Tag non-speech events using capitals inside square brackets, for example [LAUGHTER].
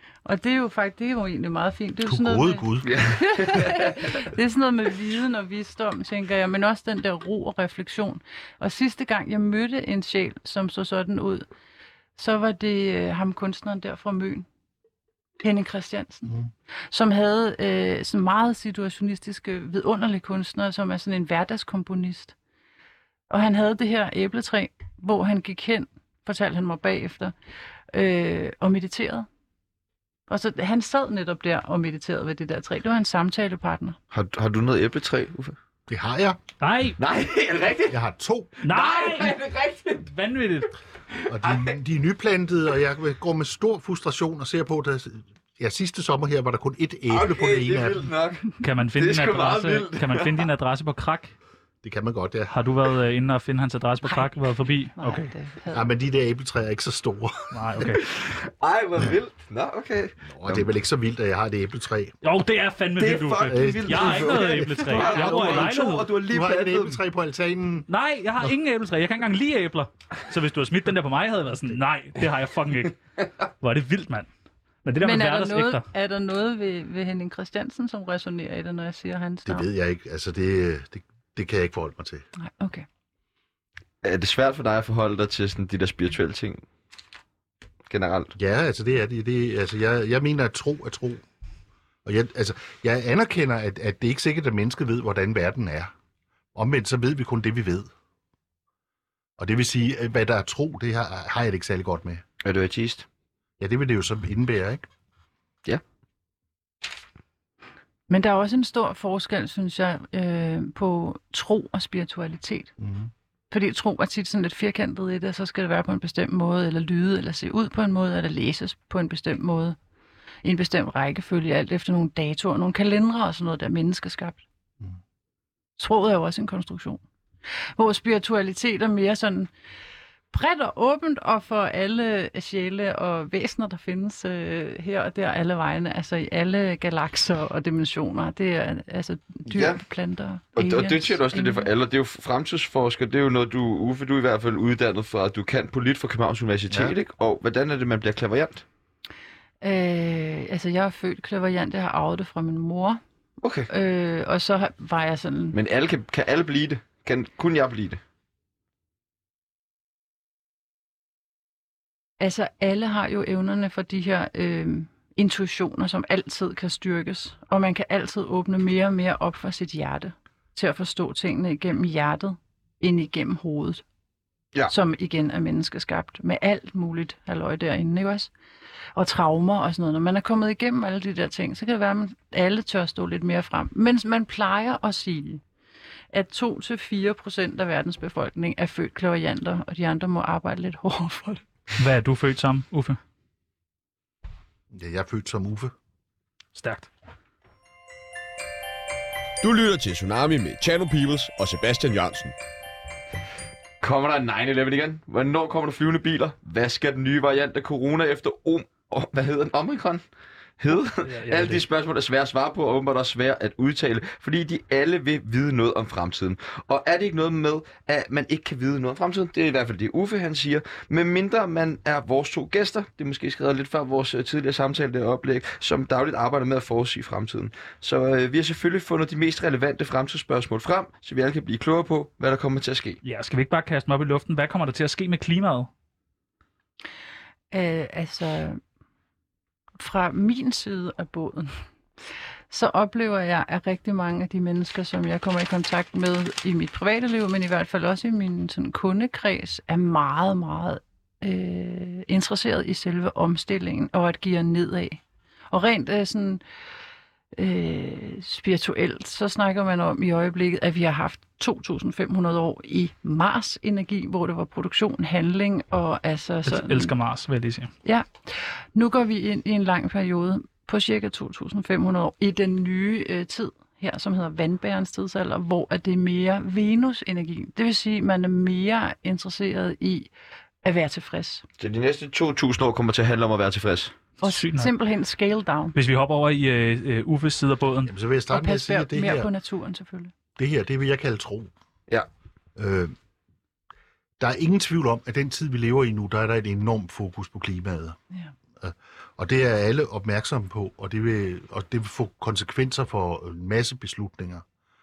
Og det er jo faktisk det er jo egentlig meget fint. Det er, jo Du sådan noget gode med, Gud. det er sådan noget med viden og visdom, tænker jeg, men også den der ro og refleksion. Og sidste gang, jeg mødte en sjæl, som så sådan ud, så var det øh, ham kunstneren der fra Møn, Henning Christiansen, Mhm. mm. som havde øh, sådan meget situationistiske, vidunderlige kunstnere, som er sådan en hverdagskomponist. Og han havde det her æbletræ, hvor han gik hen, fortalte han mig bagefter, øh, og mediterede. Og så han sad netop der og mediterede ved det der træ. Det var en samtalepartner. [LAUGHS] har, har du noget æbletræ, Uffe? Det har jeg. nej, Nej, [LAUGHS] er det rigtigt? Jeg har to, nej, er det rigtigt? vanvittigt. og de, de er nyplantede, og jeg går med stor frustration og ser på, at ja, sidste sommer her var der kun et æble okay, på det ene det er af dem. vildt nok. Kan man finde, Det din er sgu meget adresse, vildt. kan man finde din adresse på Krak? Det kan man godt, ja. Har du været øh, inde og finde hans adresse på Krak? Været forbi? Nej, Okay, det havde... Ja, men de der æbletræer er ikke så store. nej, okay. Ej, hvor vildt. Nå, okay. Og det er vel ikke så vildt, at jeg har et æbletræ. Jo, det er fandme Det er vildt, Uffe. fucking vildt. Jeg har ikke Uffe. noget æbletræ. Du har- Jeg bor i du har to, lejlighed. og du har lige Du har et plantet dem. æbletræ på altanen. Nej, jeg har ingen æbletræ. Jeg kan ikke engang lide æbler. Så hvis du har smidt den der på mig, havde jeg været sådan, nej, det har jeg fucking [LAUGHS] ikke. Hvor er det vildt, mand. Men det der Men med er der, hverdagsægter, noget, er der noget ved, ved Henning Christiansen, som resonerer i det, når jeg siger hans Det navn? ved jeg ikke. Altså, det, det, det kan jeg ikke forholde mig til. Nej, okay. Er det svært for dig at forholde dig til sådan de der spirituelle ting? Generelt. Ja, altså det er det. det altså, jeg, jeg mener, at tro er tro. Og jeg, altså, jeg anerkender, at, at det er ikke sikkert, at mennesket ved, hvordan verden er. Omvendt så ved vi kun det, vi ved. Og det vil sige, at hvad der er tro, det har, har jeg det ikke særlig godt med. Er du ateist? Ja, det vil det jo så indebære, ikke? Men der er også en stor forskel, synes jeg, øh, på tro og spiritualitet. Mm-hmm. Fordi tro er tit sådan lidt firkantet i det, og så skal det være på en bestemt måde, eller lyde, eller se ud på en måde, eller læses på en bestemt måde. I en bestemt rækkefølge, alt efter nogle datoer, nogle kalendere og sådan noget, der er menneskeskabt. Mm. Mm. Troet er jo også en konstruktion. Hvor spiritualitet er mere sådan bredt og åbent, og for alle sjæle og væsener, der findes øh, her og der, alle vegne, altså i alle galakser og dimensioner. Det er altså dyr, Ja. ja. planter, Og, og det aliens, siger du også lidt det for engle. alle. Det er jo fremtidsforsker. Det er jo noget, du, Uffe, du er i hvert fald uddannet fra. Du kan polit fra Københavns Universitet, ja. Ja. ikke? Og hvordan er det, man bliver klaverjant? Øh, altså, jeg er født klaverjant, jeg har arvet det fra min mor. Okay. Øh, og så har- var jeg sådan... Men alle kan, kan alle blive det? Kan kun jeg blive det? Altså, alle har jo evnerne for de her øh, intuitioner, som altid kan styrkes. Og man kan altid åbne mere og mere op for sit hjerte, til at forstå tingene igennem hjertet, end igennem hovedet. Ja. Som igen er menneskeskabt med alt muligt halløj derinde, ikke også? Og traumer og sådan noget. Når man er kommet igennem alle de der ting, så kan det være, at man alle tør stå lidt mere frem. Men man plejer at sige, at 2-4 procent af verdens befolkning er født klaverjanter, og de andre må arbejde lidt hårdere for det. hvad er du født som, Uffe? Ja, jeg er født som Uffe. Stærkt. Du lytter til Tsunami med Channel Peoples og Sebastian Jørgensen. Kommer der en 9-11 igen? Hvornår kommer der flyvende biler? Hvad skal den nye variant af corona efter om... Oh, hvad hedder den? Omikron? Hed? ved alle de det. spørgsmål er svære at svare på, og åbenbart også svære at udtale, fordi de alle vil vide noget om fremtiden. Og er det ikke noget med, at man ikke kan vide noget om fremtiden? Det er i hvert fald det, Uffe han siger. Men mindre man er vores to gæster, det er måske skrevet lidt før vores øh, tidligere samtale, det oplæg, som dagligt arbejder med at forudsige fremtiden. Så øh, vi har selvfølgelig fundet de mest relevante fremtidsspørgsmål frem, så vi alle kan blive klogere på, hvad der kommer til at ske. Ja, skal vi ikke bare kaste dem op i luften? Hvad kommer der til at ske med klimaet? Øh, altså, fra min side af båden, så oplever jeg, at rigtig mange af de mennesker, som jeg kommer i kontakt med i mit private liv, men i hvert fald også i min sådan, kundekreds, er meget, meget øh, interesseret i selve omstillingen og at give nedad. Og rent øh, sådan, øh, spirituelt, så snakker man om i øjeblikket, at vi har haft 2.500 år i Mars-energi, hvor det var produktion, handling og altså Jeg sådan... elsker Mars, vil jeg lige sige. Ja, nu går vi ind i en lang periode på cirka 2.500 år i den nye øh, tid her, som hedder vandbærens tidsalder, hvor er det mere Venus-energi. Det vil sige, at man er mere interesseret i at være tilfreds. Så de næste 2.000 år kommer til at handle om at være tilfreds. Og Sygt nok. simpelthen scale down. Hvis vi hopper over i øh, øh, Uffes side af båden. Jamen, så vil jeg Og starte med at passe sige, mere, at det mere på her, naturen selvfølgelig. det her, det vil jeg kalde tro. Ja. Øh, der er ingen tvivl om, at den tid, vi lever i nu, der er der et enormt fokus på klimaet. Ja. Og det er alle opmærksomme på, og det, vil, og det vil få konsekvenser for en masse beslutninger.